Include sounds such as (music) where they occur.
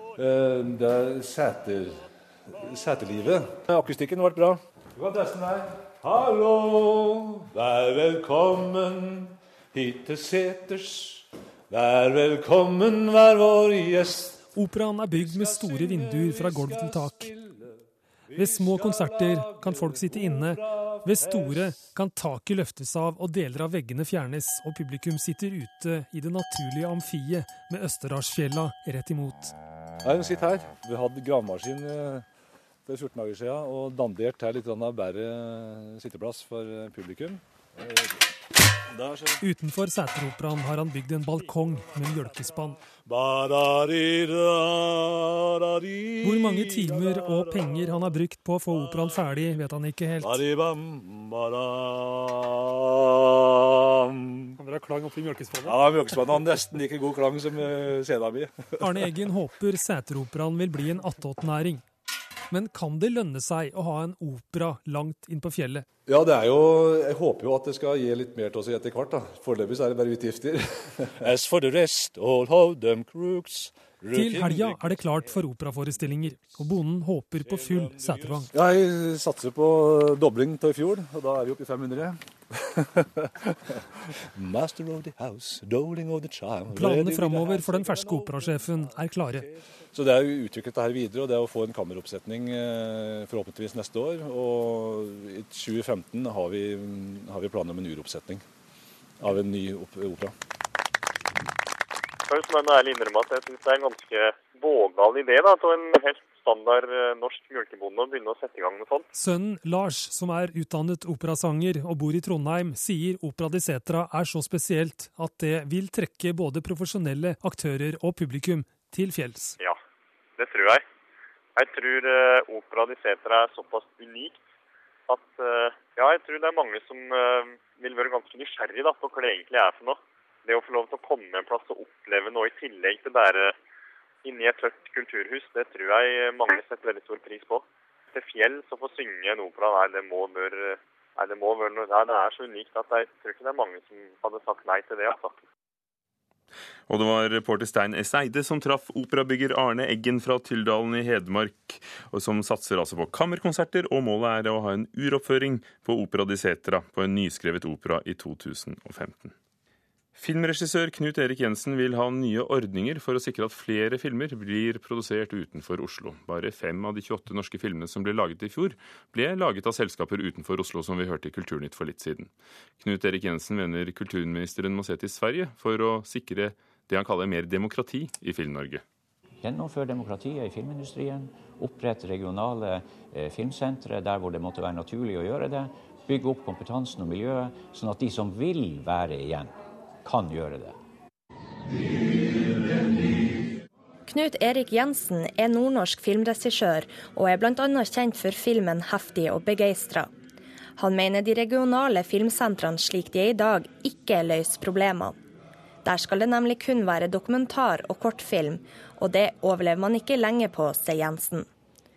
eh, det seter, seterlivet. Akustikken ble bra. Du kan teste den her. Hallo, vær velkommen hit til seters. Vær velkommen, vær vår gjest. Operaen er bygd med store vinduer fra gulv til tak. Ved små konserter kan folk sitte inne. Ved store kan taket løftes av og deler av veggene fjernes, og publikum sitter ute i det naturlige amfiet med Østerdalsfjella rett imot. Nei, Hun sitter her. Vi hadde gravemaskin eh, for 14 dager siden og dandert her litt av bedre sitteplass for publikum. Utenfor Sæteroperaen har han bygd en balkong med mjølkespann. Hvor mange timer og penger han har brukt på å få operaen ferdig, vet han ikke helt. Han vil ha klang oppi mjølkespannet? Ja, mjølkespannet har nesten like god klang som scena mi. Arne Eggen håper Sæteroperaen vil bli en attåtnæring. Men kan det lønne seg å ha en opera langt inn på fjellet? Ja, det er jo Jeg håper jo at det skal gi litt mer til oss etter hvert. da. Foreløpig er det bare utgifter. (laughs) As for the rest, all hold them crooks. Til helga er det klart for operaforestillinger, og bonden håper på full setervogn. Ja, jeg satser på dobling til i fjor, og da er vi oppe i 500. (laughs) Master of the house, of the child. Planene framover for den ferske operasjefen er klare. Så det er å utvikle dette videre, og det er å få en kammeroppsetning eh, forhåpentligvis neste år. Og i 2015 har vi, har vi planer om en uroppsetning av en ny opera. Først må jeg ærlig innrømme at jeg syns det er en ganske vågal idé da, til en helt standard eh, norsk mjølkebonde å begynne å sette i gang med sånt. Sønnen Lars, som er utdannet operasanger og bor i Trondheim, sier Opera di Setra er så spesielt at det vil trekke både profesjonelle aktører og publikum til fjells. Ja, det tror jeg. Jeg tror uh, Opera di Setra er såpass unikt at uh, ja, jeg tror det er mange som vil være ganske nysgjerrig da, på hva det egentlig er for noe. Det å få lov til å komme en plass og oppleve noe i tillegg til bare inni et tørt kulturhus, det tror jeg mange setter veldig stor pris på. Til fjells å få synge en opera, nei, det må bør Nei, det må være noe der. Det er så unikt at jeg tror ikke det er mange som hadde sagt nei til det. altså. Og det var reporter Stein S. Eide som traff operabygger Arne Eggen fra Tyldalen i Hedmark, og som satser altså på kammerkonserter, og målet er å ha en uroppføring på Opera di Setra på en nyskrevet opera i 2015. Filmregissør Knut Erik Jensen vil ha nye ordninger for å sikre at flere filmer blir produsert utenfor Oslo. Bare fem av de 28 norske filmene som ble laget i fjor, ble laget av selskaper utenfor Oslo, som vi hørte i Kulturnytt for litt siden. Knut Erik Jensen mener kulturministeren må se til Sverige for å sikre det han kaller mer demokrati i Film-Norge. Gjennomføre demokratiet i filmindustrien, opprette regionale eh, filmsentre der hvor det måtte være naturlig å gjøre det. Bygge opp kompetansen og miljøet, sånn at de som vil være igjen, kan gjøre det. Knut Erik Jensen er nordnorsk filmregissør, og er bl.a. kjent for filmen 'Heftig og begeistra'. Han mener de regionale filmsentrene slik de er i dag, ikke løser problemene. Der skal det nemlig kun være dokumentar og kortfilm, og det overlever man ikke lenge på, sier Jensen.